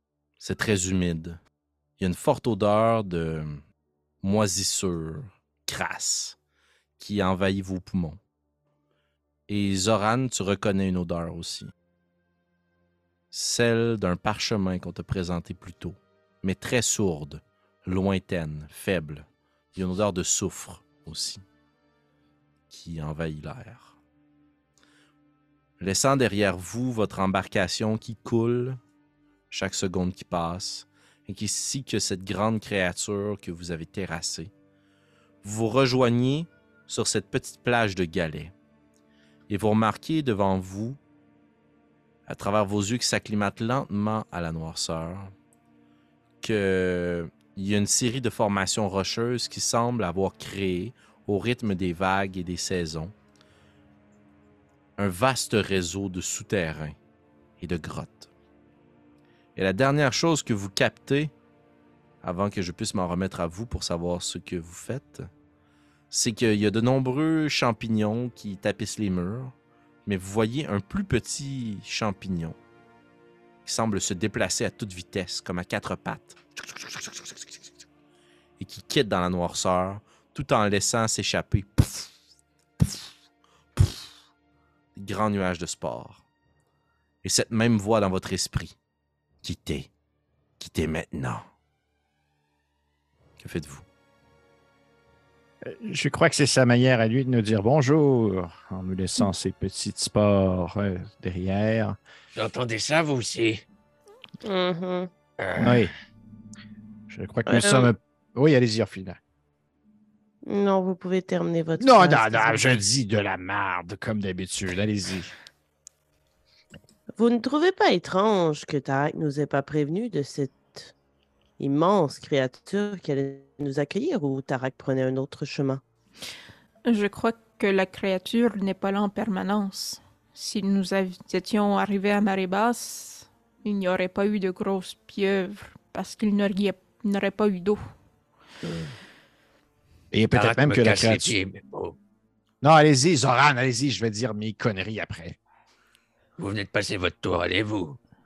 C'est très humide. Il y a une forte odeur de moisissure crasse qui envahit vos poumons. Et Zoran, tu reconnais une odeur aussi. Celle d'un parchemin qu'on t'a présenté plus tôt, mais très sourde, lointaine, faible. Il y a une odeur de soufre aussi qui envahit l'air. Laissant derrière vous votre embarcation qui coule chaque seconde qui passe, ainsi que cette grande créature que vous avez terrassée, vous rejoignez sur cette petite plage de galets et vous remarquez devant vous, à travers vos yeux qui s'acclimatent lentement à la noirceur, qu'il y a une série de formations rocheuses qui semblent avoir créé, au rythme des vagues et des saisons, un vaste réseau de souterrains et de grottes. Et la dernière chose que vous captez, avant que je puisse m'en remettre à vous pour savoir ce que vous faites, c'est qu'il y a de nombreux champignons qui tapissent les murs, mais vous voyez un plus petit champignon qui semble se déplacer à toute vitesse, comme à quatre pattes, et qui quitte dans la noirceur, tout en laissant s'échapper grands nuages de spores. Et cette même voix dans votre esprit, quittez, quittez maintenant. Que faites-vous? Euh, Je crois que c'est sa manière à lui de nous dire bonjour en nous laissant ces petites spores euh, derrière. Vous entendez ça, vous aussi? Mhm. Euh, Oui. Je crois que nous Euh, sommes. Oui, allez-y, Orphina. Non, vous pouvez terminer votre. Non, non, phrase, non, je dis de la merde, comme d'habitude. Allez-y. Vous ne trouvez pas étrange que Tarak nous ait pas prévenu de cette immense créature qui allait nous accueillir ou Tarak prenait un autre chemin? Je crois que la créature n'est pas là en permanence. Si nous étions arrivés à marée basse, il n'y aurait pas eu de grosses pieuvres parce qu'il n'aurait n'aurait pas eu d'eau. Et peut-être même me que la créature. Non, allez-y, Zoran, allez-y, je vais dire mes conneries après. vous venez de passer votre tour, allez-vous?